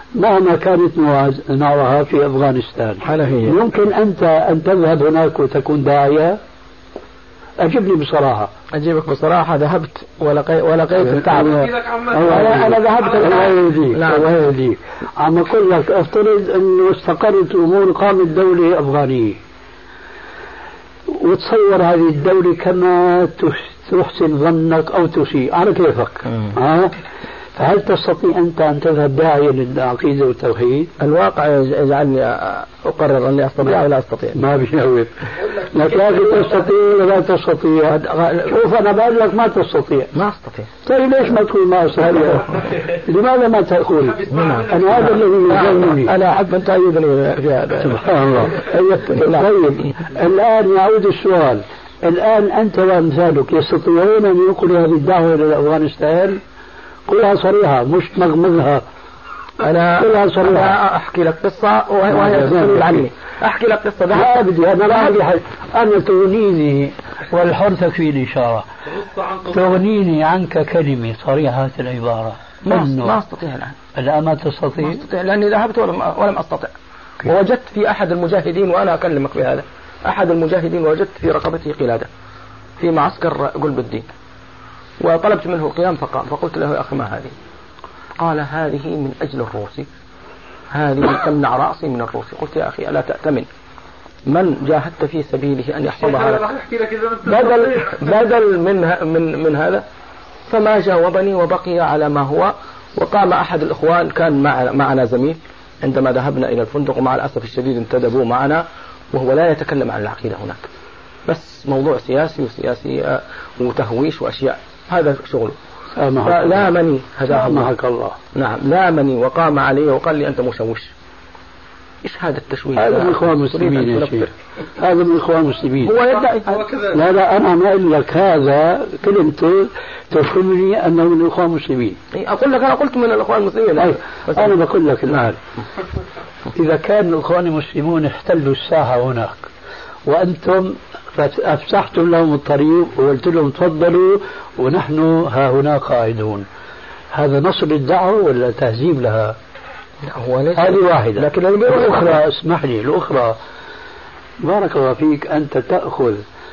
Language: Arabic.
مهما كانت نوعها في أفغانستان. حنفية يمكن أنت أن تذهب هناك وتكون داعية. أجبني بصراحة. أجيبك بصراحة. ذهبت ولقي ولقيت التعب. أنا أنا ذهبت الله يهديك نعم. الله يهديك. عم أقول لك أفترض أنه استقرت أمور قامت دولة أفغانية. وتصور هذه الدولة كما تح- تحسن ظنك أو تسيء على كيفك؟ مم. ها؟ فهل تستطيع أنت أن تذهب داعية للعقيدة والتوحيد؟ الواقع يجعلني أقرر أني أستطيع أو لا أستطيع. ما بيجاوب لك يا أخي تستطيع ولا لا تستطيع. شوف أنا بقول لك ما تستطيع. ما أستطيع. طيب ليش ما تقول ما أستطيع لماذا ما تقول أنا هذا الذي يجنني. أنا أحب أن تأيدني في هذا سبحان الله. نعم. طيب الآن يعود السؤال. الآن أنت وأمثالك يستطيعون أن ينقلوا هذه الدعوة إلى أفغانستان؟ قلها صريحة مش مغمغها أنا قلها صريحة. أنا أحكي لك قصة وهي وهي تسأل عني. أحكي لك قصة لا بدي أنا لا بدي حد. أنا تغنيني والحر تكفيني إشارة تغنيني عنك كلمة صريحة العبارة. ما ما أستطيع الآن. الآن ما ما تستطيع أستطيع لأني ذهبت ولم ولم أستطع. ووجدت في أحد المجاهدين وأنا أكلمك في هذا أحد المجاهدين وجدت في رقبته قلادة. في معسكر قلب الدين. وطلبت منه القيام فقام فقلت له يا أخي ما هذه؟ قال هذه من أجل الروسي هذه تمنع رأسي من الروسي قلت يا أخي ألا تأتمن؟ من جاهدت في سبيله أن يحفظها لك؟ بدل. بدل من من من هذا. فما جاوبني وبقي على ما هو. وقام أحد الإخوان كان مع معنا زميل. عندما ذهبنا إلى الفندق ومع الأسف الشديد انتدبوا معنا وهو لا يتكلم عن العقيدة هناك. بس موضوع سياسي وسياسي آه، وتهويش وأشياء. هذا شغله هداه الله. سامحك الله. نعم لامني وقام علي وقال لي أنت مشوش إيش هذا التشويش هذا من اخوان المسلمين يا شيخ. هذا من اخوان المسلمين. هو يدعي. هو كذا. لا لا أنا ما أقول لك هذا كلمته تفهمني أنه من الإخوان المسلمين. إيه، أقول لك أنا قلت من الإخوان المسلمين. طيب بس. أنا بقول لك الآن. إذا كان الإخوان المسلمون احتلوا الساحة هناك وأنتم افسحتم لهم الطريق وقلت لهم تفضلوا ونحن ها هنا قاعدون. هذا نصر للدعوه ولا تهزيم لها؟ هذه واحدة. لكن الأخرى اسمح لي الأخرى. بارك الله فيك أنت تأخذ